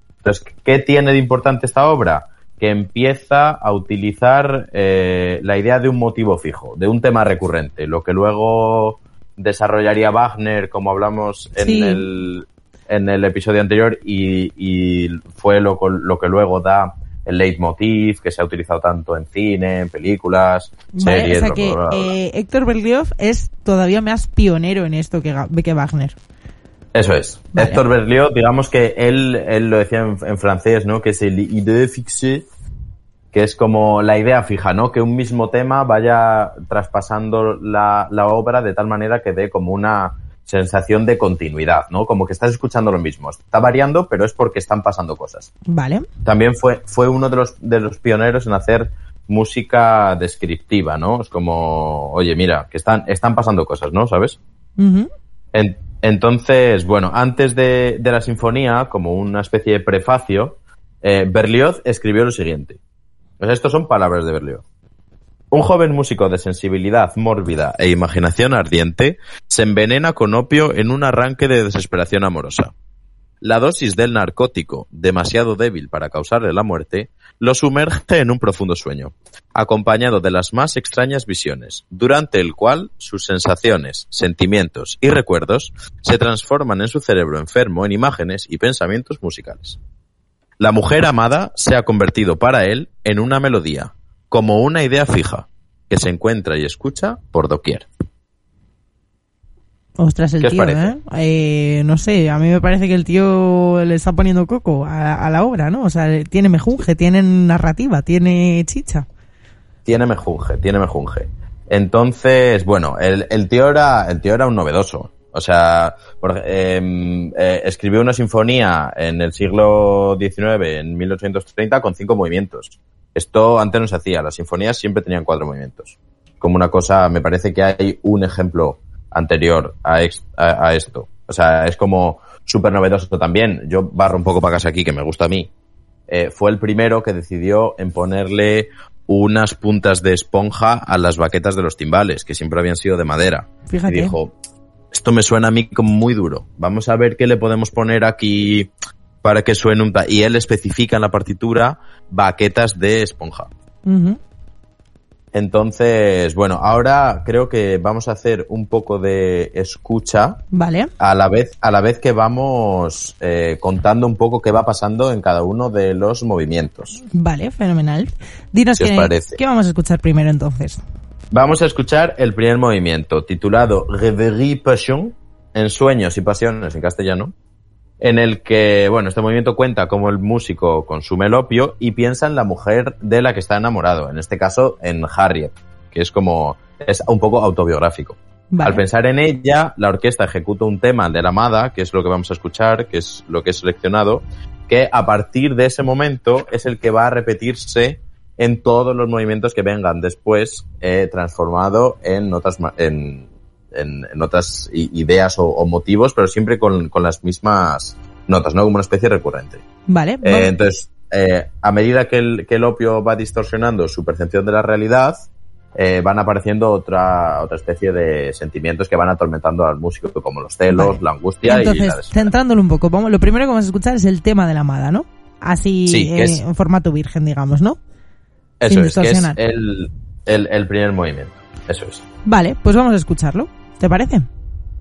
Entonces, ¿qué tiene de importante esta obra? Que empieza a utilizar eh, la idea de un motivo fijo, de un tema recurrente, lo que luego desarrollaría Wagner, como hablamos en, Sí. el, en el episodio anterior, y, y fue lo, lo que luego da el leitmotiv que se ha utilizado tanto en cine, en películas, Vale, series, o sea que bla, bla, bla. eh, Héctor Berlioz es todavía más pionero en esto que, que Wagner. Eso es. Vale. Héctor Berlioz, digamos que él, él lo decía en, en francés, ¿no? Que es el idée fixée, que es como la idea fija, ¿no? Que un mismo tema vaya traspasando la, la obra de tal manera que dé como una sensación de continuidad, ¿no? Como que estás escuchando lo mismo. Está variando, pero es porque están pasando cosas. Vale. También fue, fue uno de los, de los pioneros en hacer música descriptiva, ¿no? Es como, oye, mira, que están, están pasando cosas, ¿no? ¿Sabes? En- entonces, bueno, antes de, la sinfonía, como una especie de prefacio, Eh, Berlioz escribió lo siguiente. Sea, estos son palabras de Berlioz. Un joven músico de sensibilidad mórbida e imaginación ardiente se envenena con opio en un arranque de desesperación amorosa. La dosis del narcótico, demasiado débil para causarle la muerte, lo sumerge en un profundo sueño, acompañado de las más extrañas visiones, durante el cual sus sensaciones, sentimientos y recuerdos se transforman en su cerebro enfermo en imágenes y pensamientos musicales. La mujer amada se ha convertido para él en una melodía, como una idea fija, que se encuentra y escucha por doquier. Ostras, el ¿Qué os tío, parece? ¿eh? Eh, No sé, a mí me parece que el tío le está poniendo coco a, a la obra, ¿no? O sea, tiene mejunje, tiene narrativa, tiene chicha. Tiene mejunje, tiene mejunje. Entonces, bueno, el, el tío era, el tío era un novedoso. O sea, por em, eh, escribió una sinfonía en el siglo XIX, en 1830, con cinco movimientos. Esto antes no se hacía. Las sinfonías siempre tenían cuatro movimientos. Como una cosa, me parece que hay un ejemplo anterior a, ex- a- a esto. O sea, es como súper novedoso también. Yo barro un poco para casa aquí, que me gusta a mí. Eh, fue el primero que decidió en ponerle unas puntas de esponja a las baquetas de los timbales, que siempre habían sido de madera. Fíjate. Y dijo, esto me suena a mí como muy duro. Vamos a ver qué le podemos poner aquí para que suene un... ta-". Y él especifica en la partitura baquetas de esponja. Entonces, bueno, ahora creo que vamos a hacer un poco de escucha Vale. a la vez, a la vez que vamos eh, contando un poco qué va pasando en cada uno de los movimientos. Vale, fenomenal. Dinos ¿Qué os parece? qué vamos a escuchar primero entonces. Vamos a escuchar el primer movimiento, titulado Rêverie Passion, en sueños y pasiones en castellano, en el que, bueno, este movimiento cuenta cómo el músico consume el opio y piensa en la mujer de la que está enamorado, en este caso en Harriet, que es como, es un poco autobiográfico. Vale. Al pensar en ella, la orquesta ejecuta un tema de la amada, que es lo que vamos a escuchar, que es lo que he seleccionado, que a partir de ese momento es el que va a repetirse en todos los movimientos que vengan después, eh, transformado en otras, ma- en, en, en otras ideas o, o motivos, pero siempre con, con las mismas notas, ¿no? Como una especie recurrente. Vale. Eh, entonces, eh, a medida que el, que el opio va distorsionando su percepción de la realidad, eh, van apareciendo otra, otra especie de sentimientos que van atormentando al músico, como los celos, Vale. la angustia y la Entonces, centrándolo un poco, vamos, lo primero que vamos a escuchar es el tema de la amada, ¿no? Así, Sí, que eh, es- en formato virgen, digamos, ¿no? Eso sin es, que es el, el primer movimiento. Eso es. Vale, pues vamos a escucharlo. ¿Te parece?